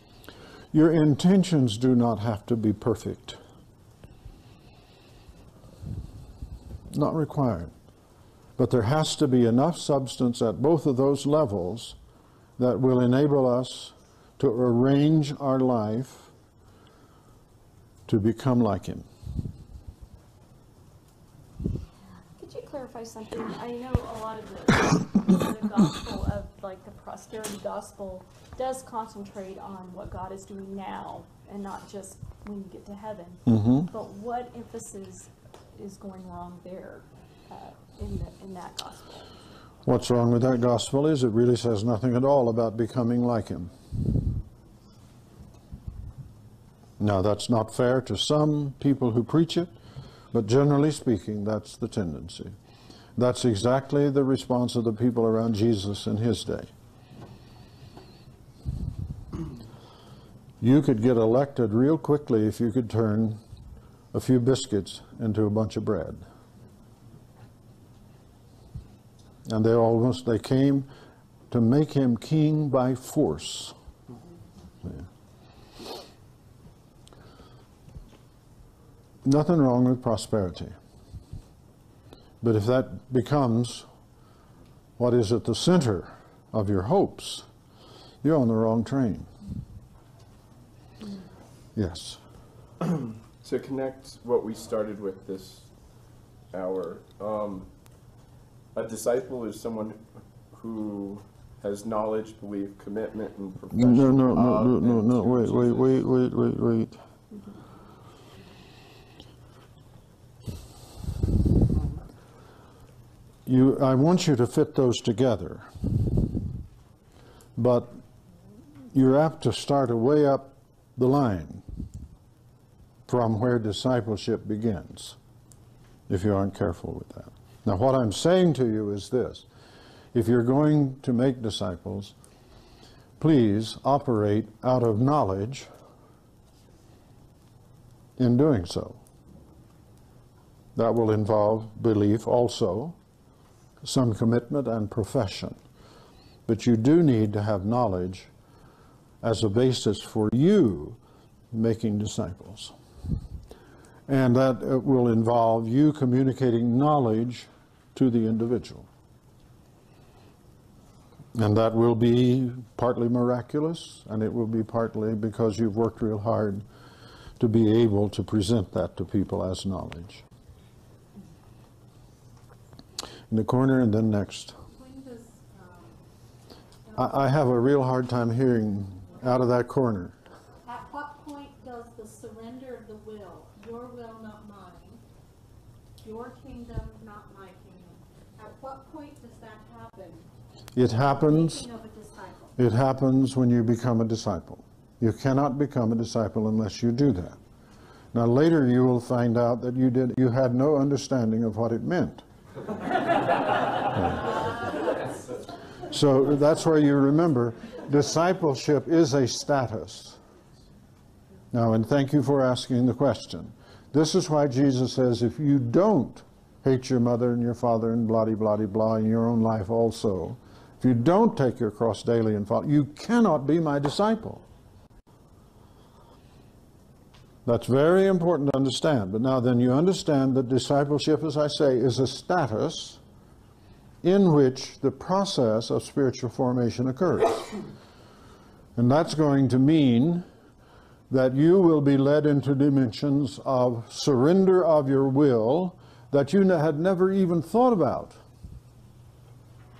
Your intentions do not have to be perfect. Not required. But there has to be enough substance at both of those levels that will enable us to arrange our life to become like Him. Could you clarify something? I know a lot of the, the gospel of like the prosperity gospel does concentrate on what God is doing now and not just when you get to heaven. Mhm. But what emphasis is going wrong there uh, in, the, in that gospel? What's wrong with that gospel is it really says nothing at all about becoming like Him. Now, that's not fair to some people who preach it, but generally speaking, that's the tendency. That's exactly the response of the people around Jesus in his day. You could get elected real quickly if you could turn a few biscuits into a bunch of bread. And they almost they came to make him king by force. Yeah. Nothing wrong with prosperity. But if that becomes what is at the center of your hopes, you're on the wrong train. Yes. to connect what we started with this hour, um, a disciple is someone who has knowledge, belief, commitment, and profession. No, no, no, no, no, no, wait, wait, wait, wait, wait, wait. You, I want you to fit those together. But you're apt to start way up the line from where discipleship begins, if you aren't careful with that. Now, what I'm saying to you is this. If you're going to make disciples, please operate out of knowledge in doing so. That will involve belief also, some commitment and profession. But you do need to have knowledge as a basis for you making disciples. And that uh, will involve you communicating knowledge to the individual. And that will be partly miraculous, and it will be partly because you've worked real hard to be able to present that to people as knowledge. In the corner and then next. I, I have a real hard time hearing out of that corner. at what point does the surrender of the will, your will, not mine, your kingdom, not my kingdom, at what point does that happen? It happens. Making of a disciple. It happens when you become a disciple. You cannot become a disciple unless you do that. Now later you will find out that you did you had no understanding of what it meant. So that's where you remember discipleship is a status. Now and thank you for asking the question. This is why Jesus says if you don't hate your mother and your father and blah blah blah blah in your own life also, if you don't take your cross daily and follow, you cannot be my disciple. That's very important to understand. But now then you understand that discipleship, as I say, is a status in which the process of spiritual formation occurs. And that's going to mean that you will be led into dimensions of surrender of your will that you had never even thought about.